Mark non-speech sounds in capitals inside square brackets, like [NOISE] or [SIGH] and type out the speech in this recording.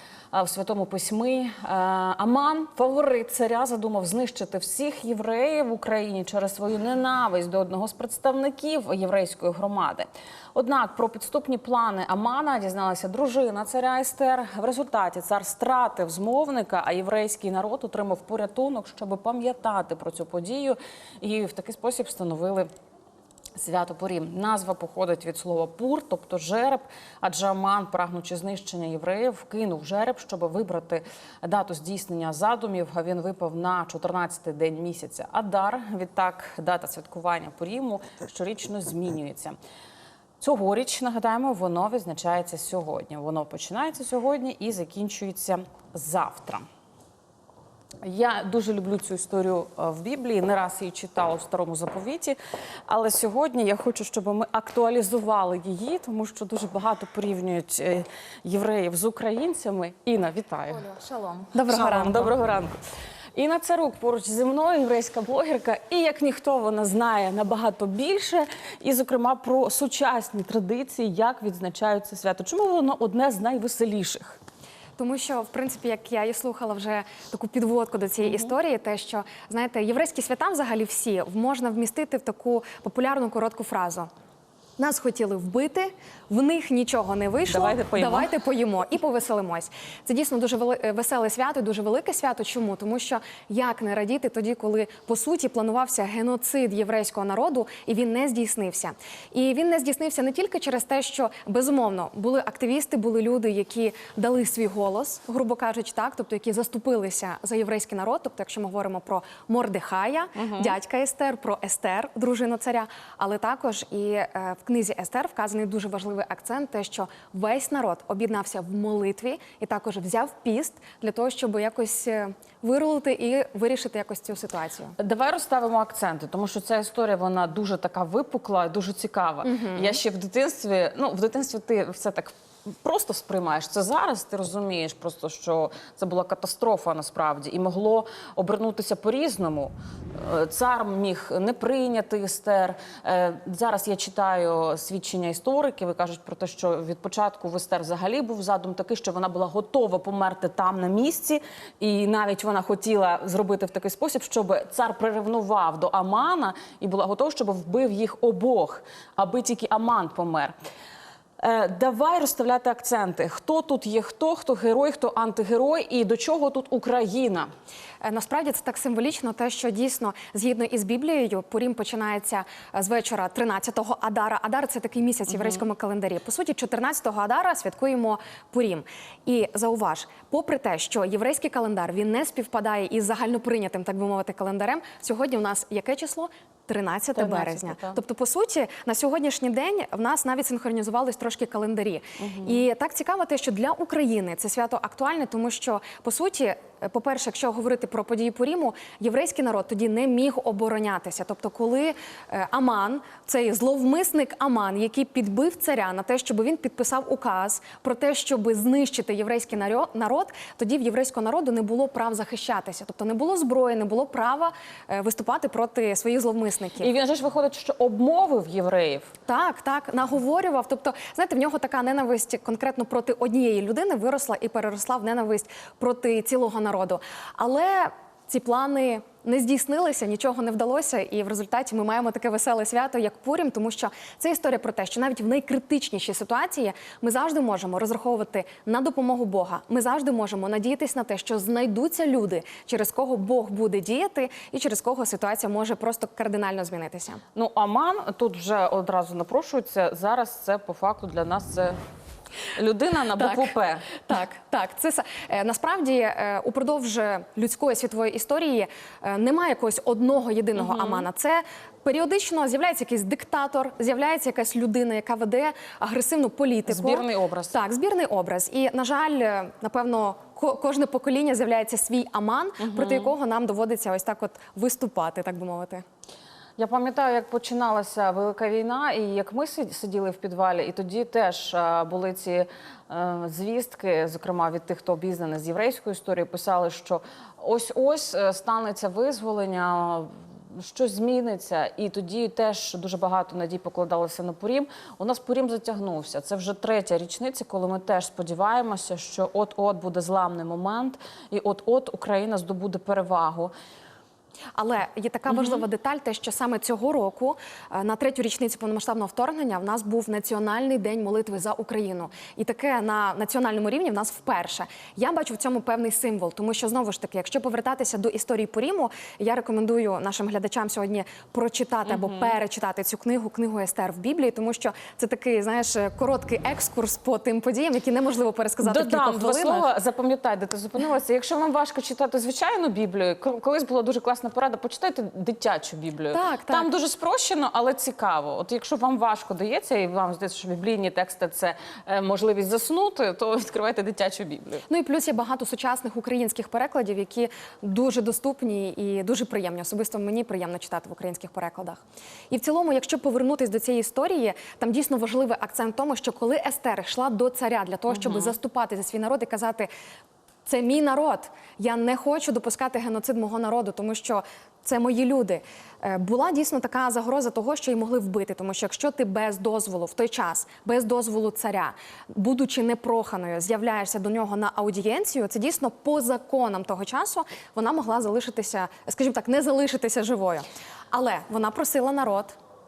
В святому письмі Е, Аман, фаворит царя, задумав знищити всіх євреїв в Україні через свою ненависть до одного з представників єврейської громади. Однак про підступні плани Амана дізналася дружина царя Естер. В результаті цар стратив змовника, а єврейський народ отримав порятунок, щоб пам'ятати про цю подію, і в такий спосіб встановили. Свято Порім. Назва походить від слова пур, тобто жереб, адже Аман, прагнучи знищення євреїв, кинув жереб, щоб вибрати дату здійснення задумів. Він випав на 14-й день місяця. Адар відтак дата святкування Поріму щорічно змінюється. Цьогоріч нагадаємо, воно відзначається сьогодні. Воно починається сьогодні і закінчується завтра. Я дуже люблю цю історію е, в Біблії. Не раз її читала в старому заповіті. Але сьогодні я хочу, щоб ми актуалізували її, тому що дуже багато порівнюють е, євреїв з українцями. Інна, вітаю. Шалом. Доброго Шалом. ранку. Доброго ранку. Інна Царук поруч зі мною, єврейська блогерка, і як ніхто вона знає набагато більше, і, зокрема, про сучасні традиції, як відзначають це свято. Чому воно одне з найвеселіших? Тому що, в принципі, як я і слухала вже таку підводку до цієї історії, те, що знаєте, єврейські свята взагалі всі можна вмістити в таку популярну коротку фразу. Нас хотіли вбити, в них нічого не вийшло. Давайте поїмо. Давайте поїмо і повеселимось. Це дійсно дуже е, веселе свято, дуже велике свято. Чому? Тому що як не радіти тоді, коли по суті планувався геноцид єврейського народу, і він не здійснився. І він не здійснився не тільки через те, що безумовно були активісти, були люди, які дали свій голос, грубо кажучи, так, тобто які заступилися за єврейський народ. Тобто, якщо ми говоримо про Мордехая, дядька Естер, про Естер, дружину царя, але також і е, в книзі Естер вказаний дуже важливий акцент, те, що весь народ об'єднався в молитві і також взяв піст для того, щоб якось е, вирулити і вирішити якось цю ситуацію. Давай розставимо акценти, тому що ця історія вона дуже така випукла, дуже цікава. Я ще в дитинстві, ну в дитинстві ти все так. Просто сприймаєш це зараз. Ти розумієш, просто що це була катастрофа насправді, і могло обернутися по-різному. Е, Цар міг не прийняти Естер. Е, Зараз я читаю свідчення істориків і кажуть про те, що від початку в Естер взагалі був задум такий, що вона була готова померти там на місці, і навіть вона хотіла зробити в такий спосіб, щоб цар приревнував до Амана і була готова, щоб вбив їх обох, аби тільки Аман помер. Е, Давай розставляти акценти. Хто тут є хто, хто герой, хто антигерой, і до чого тут Україна? Е, Насправді це так символічно, те, що дійсно згідно із Біблією, Пурім починається е, з вечора 13-го Адара. Адар це такий місяць в єврейському календарі. По суті, 14-го Адара святкуємо Пурім. І зауваж, попри те, що єврейський календар він не співпадає із загальноприйнятим, так би мовити, календарем. Сьогодні в нас яке число? 13 13, березня. так. Тобто, по суті, на сьогоднішній день в нас навіть синхронізувались трошки календарі. І так цікаво те, що для України це свято актуальне, тому що по суті, по-перше, якщо говорити про події Пуріму, єврейський народ тоді не міг оборонятися. Тобто, коли е, Аман, цей зловмисник Аман, який підбив царя на те, щоб він підписав указ про те, щоб знищити єврейський народ- народ, тоді в єврейського народу не було прав захищатися, тобто не було зброї, не було права е, виступати проти своїх зловмисників. І він же ж виходить, що обмовив євреїв. Так, так, наговорював. Тобто, знаєте, в нього така ненависть конкретно проти однієї людини виросла і переросла в ненависть проти цілого народу. Але ці плани не здійснилися, нічого не вдалося, і в результаті ми маємо таке веселе свято, як Пурім, тому що це історія про те, що навіть в найкритичнішій ситуації ми завжди можемо розраховувати на допомогу Бога. Ми завжди можемо надіятись на те, що знайдуться люди, через кого Бог буде діяти, і через кого ситуація може просто кардинально змінитися. Ну, Аман тут вже одразу напрошується. Зараз це по факту для нас це людина на букву Так. П. Так, так, це е, насправді е, упродовж людської світової історії е, немає якогось одного єдиного Амана. Це Періодично з'являється якийсь диктатор, з'являється якась людина, яка веде агресивну політику. Збірний образ. Так, збірний образ. І на жаль, напевно, кожне покоління з'являється свій аман, проти якого нам доводиться ось так, от виступати, так би мовити. Я пам'ятаю, як починалася велика війна, і як ми сиділи в підвалі, і тоді теж е, були ці е, звістки, зокрема від тих, хто обізнаний з єврейською історією, писали, що ось ось е, станеться визволення. Щось зміниться, і тоді теж дуже багато надій покладалося на Пурім. У нас Пурім затягнувся. Це вже третя річниця, коли ми теж сподіваємося, що от-от буде зламний момент, і от-от Україна здобуде перевагу. Але є така важлива деталь, те, що саме цього року, е, на третю річницю повномасштабного вторгнення, в нас був національний день молитви за Україну, і таке на національному рівні в нас вперше. Я бачу в цьому певний символ, тому що знову ж таки, якщо повертатися до історії Поріму, я рекомендую нашим глядачам сьогодні прочитати або перечитати цю книгу, книгу Естер в Біблії, тому що це такий, знаєш, короткий екскурс по тим подіям, які неможливо пересказати в Додам кількох два слова. Запам'ятай, де ти зупинилася. Якщо вам важко читати звичайну Біблію, кол- колись була дуже класна порада, почитайте дитячу Біблію. Так, так. Там дуже спрощено, але цікаво. От якщо вам важко дається, і вам здається, що біблійні тексти це е, можливість заснути, то [LAUGHS] відкривайте дитячу Біблію. Ну і плюс є багато сучасних українських перекладів, які дуже доступні і дуже приємні. Особисто мені приємно читати в українських перекладах. І в цілому, якщо повернутись до цієї історії, там дійсно важливий акцент в тому, що коли Естер йшла до царя для того, щоб заступати за свій народ і казати. Це мій народ. Я не хочу допускати геноцид мого народу, тому що це мої люди. Е, Була дійсно така загроза того, що її могли вбити. Тому що якщо ти без дозволу в той час, без дозволу царя, будучи непроханою, з'являєшся до нього на аудієнцію, це дійсно по законам того часу вона могла залишитися, скажімо так, не залишитися живою. Але вона просила народ.